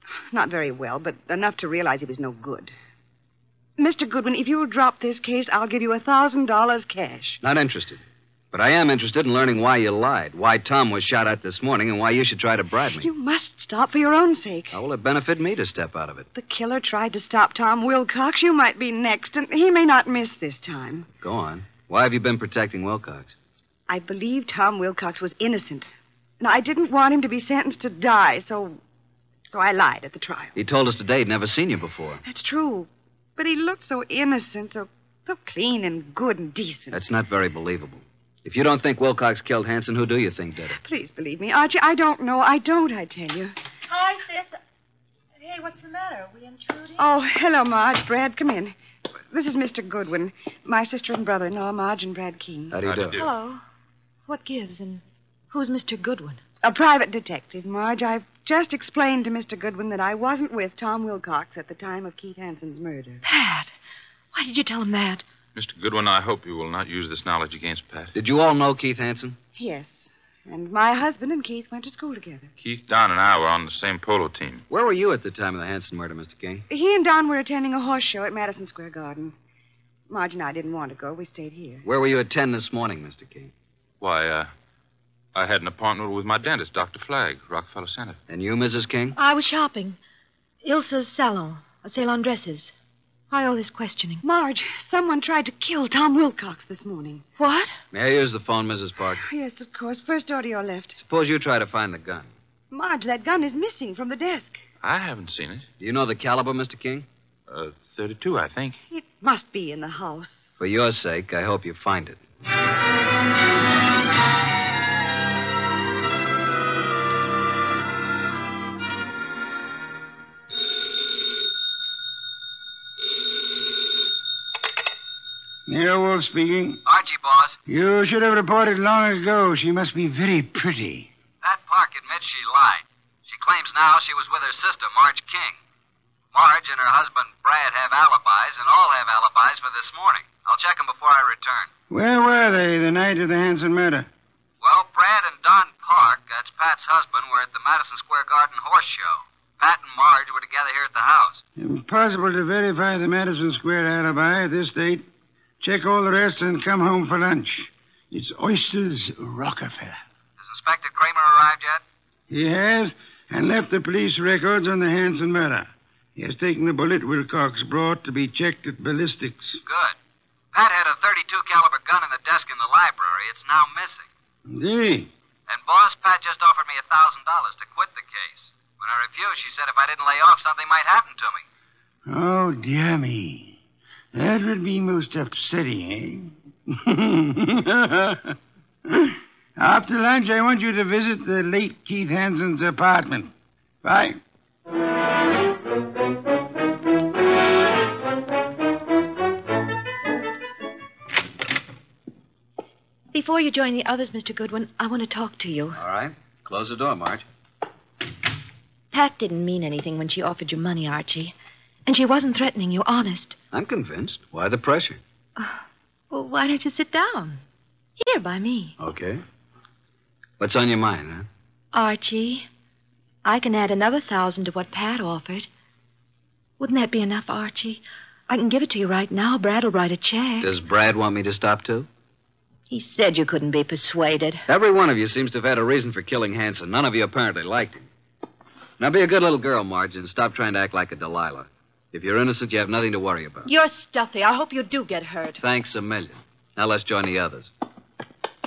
Not very well, but enough to realize he was no good. Mr. Goodwin, if you'll drop this case, I'll give you a thousand dollars cash. Not interested. But I am interested in learning why you lied, why Tom was shot at this morning, and why you should try to bribe me. You must stop for your own sake. How will it benefit me to step out of it? The killer tried to stop Tom Wilcox. You might be next, and he may not miss this time. Go on. Why have you been protecting Wilcox? I believe Tom Wilcox was innocent. And I didn't want him to be sentenced to die, so so I lied at the trial. He told us today he'd never seen you before. That's true. But he looked so innocent, so so clean and good and decent. That's not very believable. If you don't think Wilcox killed Hanson, who do you think did it? Please believe me, Archie. I don't know. I don't, I tell you. Hi, sis. Hey, what's the matter? Are we intruding? Oh, hello, Marge. Brad, come in. This is Mr. Goodwin, my sister and brother in law, Marge and Brad Keene. How do you How'd you do? do? Hello. What gives and who's Mr. Goodwin? A private detective, Marge. I've just explained to Mr. Goodwin that I wasn't with Tom Wilcox at the time of Keith Hanson's murder. Pat. Why did you tell him that? Mr. Goodwin, I hope you will not use this knowledge against Pat. Did you all know Keith Hansen? Yes. And my husband and Keith went to school together. Keith, Don, and I were on the same polo team. Where were you at the time of the Hansen murder, Mr. King? He and Don were attending a horse show at Madison Square Garden. Marge and I didn't want to go. We stayed here. Where were you at 10 this morning, Mr. King? Why, uh, I had an appointment with my dentist, Dr. Flagg, Rockefeller Center. And you, Mrs. King? I was shopping. Ilsa's salon. A sale on dresses. Why all this questioning? Marge, someone tried to kill Tom Wilcox this morning. What? May I use the phone, Mrs. Park? Yes, of course. First door to your left. Suppose you try to find the gun. Marge, that gun is missing from the desk. I haven't seen it. Do you know the caliber, Mr. King? Uh, 32, I think. It must be in the house. For your sake, I hope you find it. Nero Wolf speaking. Archie, boss. You should have reported long ago. She must be very pretty. Pat Park admits she lied. She claims now she was with her sister, Marge King. Marge and her husband, Brad, have alibis, and all have alibis for this morning. I'll check them before I return. Where were they the night of the Hanson murder? Well, Brad and Don Park, that's Pat's husband, were at the Madison Square Garden horse show. Pat and Marge were together here at the house. Impossible to verify the Madison Square alibi at this date. Check all the rest and come home for lunch. It's Oysters Rockefeller. Has Inspector Kramer arrived yet? He has and left the police records on the Hanson murder. He has taken the bullet Wilcox brought to be checked at ballistics. Good. Pat had a 32 caliber gun in the desk in the library. It's now missing. Indeed. And boss, Pat just offered me a thousand dollars to quit the case. When I refused, she said if I didn't lay off, something might happen to me. Oh, dear me. That would be most upsetting, eh? After lunch, I want you to visit the late Keith Hansen's apartment. Bye. Before you join the others, Mr. Goodwin, I want to talk to you. All right. Close the door, Marge. Pat didn't mean anything when she offered you money, Archie. And she wasn't threatening you, honest. I'm convinced. Why the pressure? Well, why don't you sit down? Here by me. Okay. What's on your mind, huh? Archie, I can add another thousand to what Pat offered. Wouldn't that be enough, Archie? I can give it to you right now. Brad'll write a check. Does Brad want me to stop too? He said you couldn't be persuaded. Every one of you seems to have had a reason for killing Hanson. None of you apparently liked him. Now be a good little girl, Marge, and stop trying to act like a Delilah. If you're innocent, you have nothing to worry about. You're stuffy. I hope you do get hurt. Thanks a million. Now let's join the others.